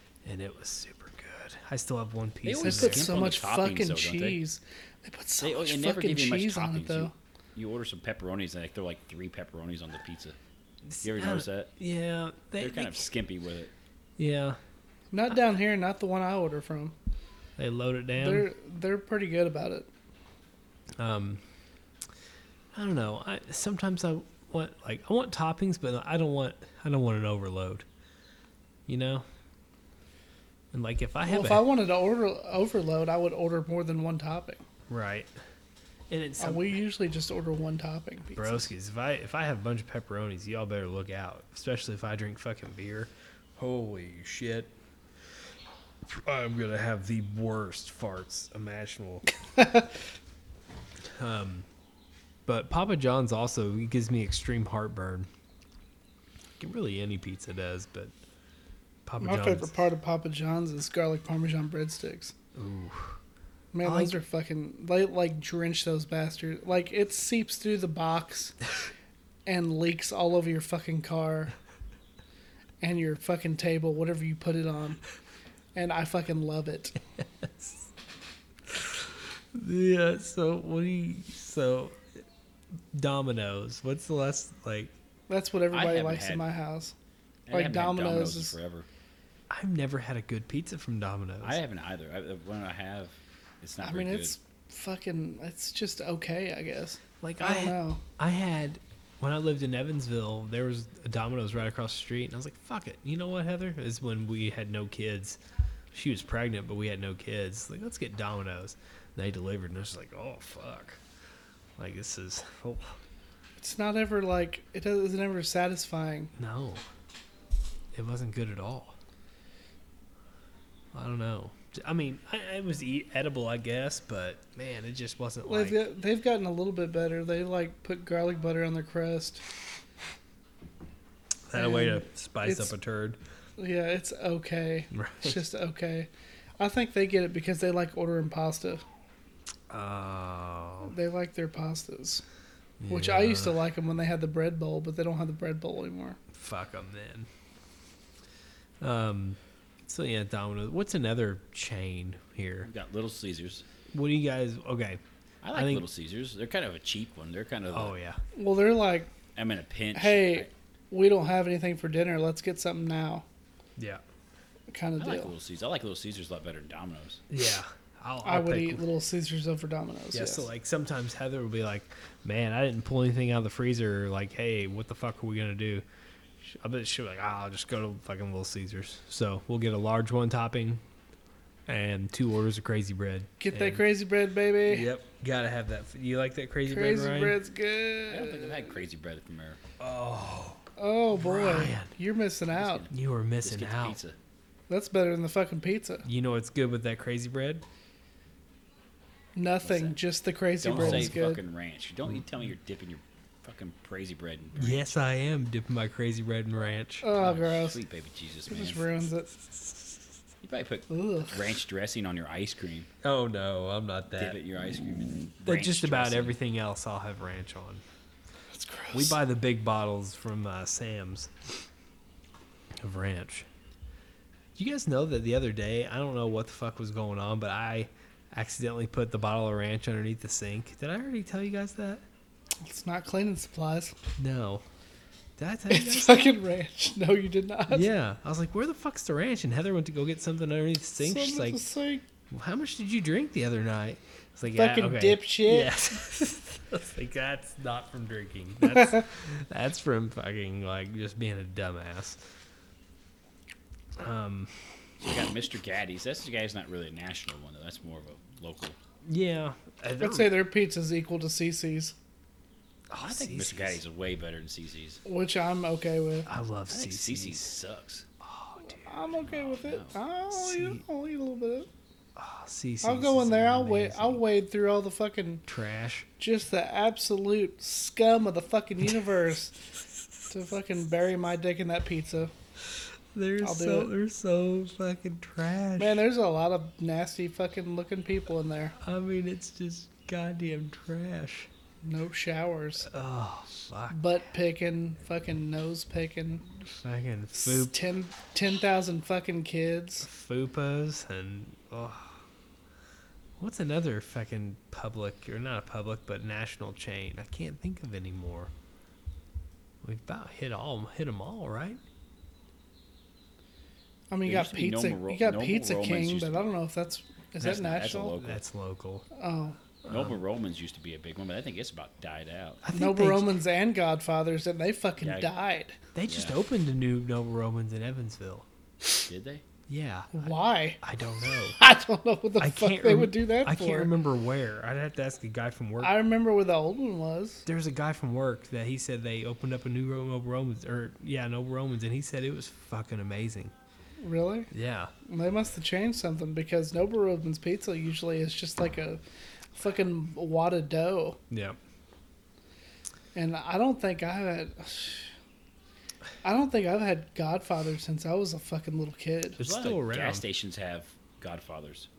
and it was super good. I still have one piece. They always in put there. skimp so on the much toppings, fucking though, don't they? cheese. They put so They, oh, much they never fucking give you much cheese on toppings. it though. You, you order some pepperonis, and like, they're like three pepperonis on the pizza. It's- You ever I don't- notice uh, that? Yeah, they, They're kind they- of skimpy with it. yeah. Not down here, not the one I order from. They load it down. They're they're pretty good about it. um, I don't know. I sometimes I want like I want toppings, but I don't want I don't want an overload. You know. And like if I Well, have if a, I wanted to order overload, I would order more than one topping. right, and it's Uh, we usually just order one topping. pizza. Broskies, if I if I have a bunch of pepperonis, y'all better look out. Especially if I drink fucking beer. Holy shit. I'm gonna have the worst farts imaginable. um but Papa John's also it gives me extreme heartburn. Like, Really any pizza does, but Papa My John's favorite part of Papa John's is garlic parmesan breadsticks. Ooh. Man, I those are fucking. They like drench those bastards. Like it seeps through the box, and leaks all over your fucking car, and your fucking table, whatever you put it on. And I fucking love it. Yeah, so what do you so Domino's, what's the last like That's what everybody haven't likes in had- my house. And Like I haven't had Domino's Domino's in is- forever. I've never had a good pizza from Domino's. I haven't either. I, the one I have, it's not I very mean, good. it's fucking. It's just okay, I guess. Like I, I don't know. I had when I lived in Evansville, there was a Domino's right across the street, and I was like, "Fuck it." You know what, Heather? Is when we had no kids. She was pregnant, but we had no kids. Like, let's get Domino's. And they delivered, and I was just like, "Oh fuck!" Like this is oh, It's not ever like it doesn't. It's never satisfying. no. It wasn't good at all. I don't know. I mean, I, it was eat, edible, I guess, but man, it just wasn't Well, like. they've, got, they've gotten a little bit better. They like put garlic butter on their crust. Had a way to spice it's- up a turd. Yeah, it's okay. Right. It's just okay. I think they get it because they like ordering pasta. Oh. They like their pastas, which I used to like them when they had the bread bowl, but they don't have the bread bowl anymore. fuck them then. Um, so yeah, Domino's. What's another chain here? We've got Little Caesars. What do you guys? Okay. I like think- Little Caesars. They're kind of a cheap one. They're kind of. Oh Oh, yeah. Well, they're like, I'm in a pinch. hey, we don't have anything for dinner. Let's get something now, Yeah. kind I, of I deal. like Little Caesars. I like Little Caesars a lot better than Domino's. Yeah. I'll, I I'll would pick- eat Little Caesars over Domino's. Yeah. yes. So like sometimes Heather will be like, "Man, I didn't pull anything out of the freezer." Or like, "Hey, what the fuck are we gonna do?" Sh- I bet she'll be like, "Ah, "I'll just go to fucking Little Caesars." So we'll get a large one topping, and two orders of crazy bread. get And- that crazy bread, baby. Yep. Gotta have that. You like that crazy, Crazy bread, Ryan? bread's I don't think good. I've had crazy bread from there. Oh, Oh boy, Ryan. you're missing out. you are Just missing get the out. pizza. That's better than the fucking pizza. You know what's good with that crazy bread? Nothing, just the crazy Don't bread say is good. fucking ranch. Don't you tell me you're dipping your fucking crazy bread in ranch. Yes, I am dipping my crazy bread in ranch. Oh, gross. Sweet baby Jesus, It man. just ruins it. You probably put Ugh. ranch dressing on your ice cream. Oh no, I'm not Dip it in your ice cream. And But ranch just about dressing. everything else, I'll have ranch on. That's gross. We buy the big bottles from uh, Sam's of ranch. You guys know that the other day, I don't know what the fuck was going on, but I accidentally put the bottle of ranch underneath the sink. Did I already tell you guys that? It's not cleaning supplies. No. Did I tell you guys? It's fucking ranch. No, you did not. yeah. I was like, where the fuck's the ranch? And Heather went to go get something underneath the sink. Son She's of a like, sink. well, how much did you drink the other night? It's like, Fucking yeah, okay. dipshit. Yeah. I was like, that's not from drinking. That's, that's from fucking, like, just being a dumbass. Um, We got Mr. Gaddy's. That's the guy's not really a national one though. That's more of a local. yeah. Uh, they're- I'd say their pizza's equal to CC's, Oh, I think CC's. Mr. Gaddy's is way better than CC's. which I'm okay with. I love I think CC's. CC's sucks. I'm okay with it. I'll, Oh, See- eat, I'll eat a little bit. Of it. Oh, CC's I'll go is in there. I'll wade. amazing. I'll wade through all the fucking Trash. just the absolute scum of the fucking universe to fucking bury my dick in that pizza. They're I'll do so it. they're so fucking trash. Man, there's a lot of nasty fucking looking people in there. I mean, it's just goddamn trash. No showers, Oh fuck, butt picking, fucking nose picking, fucking s- foop, ten ten thousand fucking kids. foopos and oh. What's another fucking public or not a public but national chain? I can't think of anymore. We've about hit all hit them all, right? I mean, you There got used to be pizza. Noma Ro- you got Noma Pizza Romans King, used but to- I don't know if that's is That's that not- that's a national. local. That's local. Oh, Noble Romans used to be a big one, but I think it's about died out. I think Noble they, Romans and Godfathers, and they fucking Yeah. died. They just Yeah. opened a new Noble Romans in Evansville. Did they? Yeah, I, Why? I don't know. I don't know what the I fuck can't. they rem- would do that I for. can't remember where. I'd have to ask a guy from work. I remember where the old one was. there was a guy from work that he said they opened up a new room over Romans, or yeah, an over Romans, and he said it was fucking amazing. Really? Yeah, They must have changed something because Noble Roman's pizza usually is just like a fucking wad of dough. yeah. And I don't think I've had. I don't think I've had Godfather since I was a fucking little kid. It's A lot still of around. Gas stations have Godfathers.